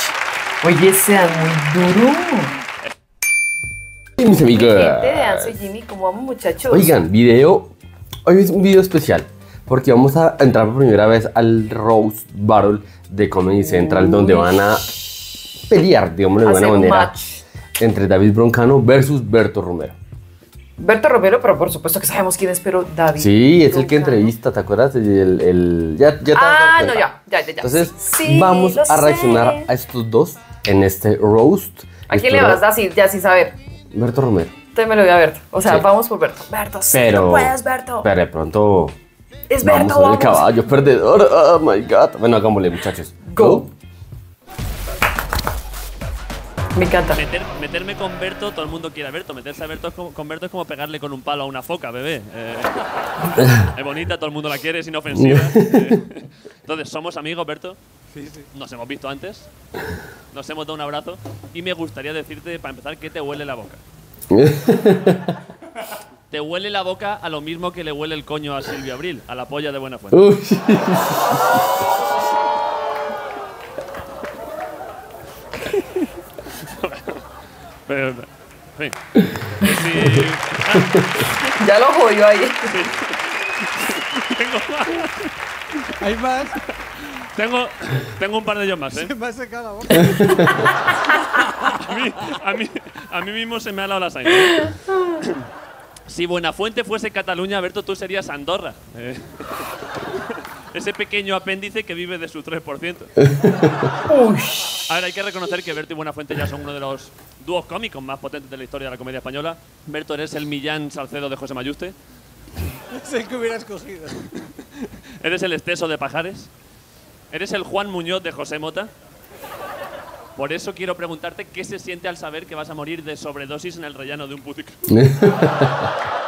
Oye, sean muy duro. Sí, mis amigos. Gente de Jimmy, ¿cómo vamos, muchachos? Oigan, video. Hoy es un video especial. Porque vamos a entrar por primera vez al Rose Battle de Comedy Central, donde van a pelear, digamos de buena manera, match. Entre David Broncano versus Berto Romero. Berto Romero, pero por supuesto que sabemos quién es, pero David. Sí, es el que Broncano. entrevista, ¿te acuerdas? El, el- ya, ya te Ah, no, ya, ya, ya. ya. Entonces, Sí, vamos a reaccionar sé. a estos dos en este roast. ¿A quién le vas a decir? Ya sin saber. Berto Romero. Entonces me lo voy a Berto. O sea, Sí. vamos por Berto. Berto, sí, Pero. no puedes, Berto. Pero de pronto. es vamos Berto, con vamos. el caballo perdedor. Oh my god. Bueno, hagámosle, muchachos. Go. Me encanta. Meter- meterme con Berto, todo el mundo quiere a Berto. Meterse a Berto es como, con Berto es como pegarle con un palo a una foca, bebé. Eh, es bonita, todo el mundo la quiere, es inofensiva. Eh, entonces, ¿somos amigos, Berto? Sí, sí. Nos hemos visto antes. Nos hemos dado un abrazo. Y me gustaría decirte, para empezar, que te huele la boca. Te huele la boca a lo mismo que le huele el coño a Silvia Abril, a la polla de Buenafuente. Uy. Pero, en fin. Que si- Ya lo jodió ahí. tengo, Hay más. tengo, tengo un par de ellos más, ¿eh? Se me ha secado la boca. A mí, a mí, a mí mismo se me ha dado la sangre. Si Buenafuente fuese Cataluña, Berto, tú serías Andorra. Eh, ese pequeño apéndice que vive de su 3%. A ver, hay que reconocer que Berto y Buenafuente ya son uno de los dúos cómicos más potentes de la historia de la comedia española. Berto, eres el Millán Salcedo de José Mayuste. sé que hubiera escogido. Eres el Esteso de Pajares. Eres el Juan Muñoz de José Mota. Por eso quiero preguntarte qué se siente al saber que vas a morir de sobredosis en el rellano de un putic.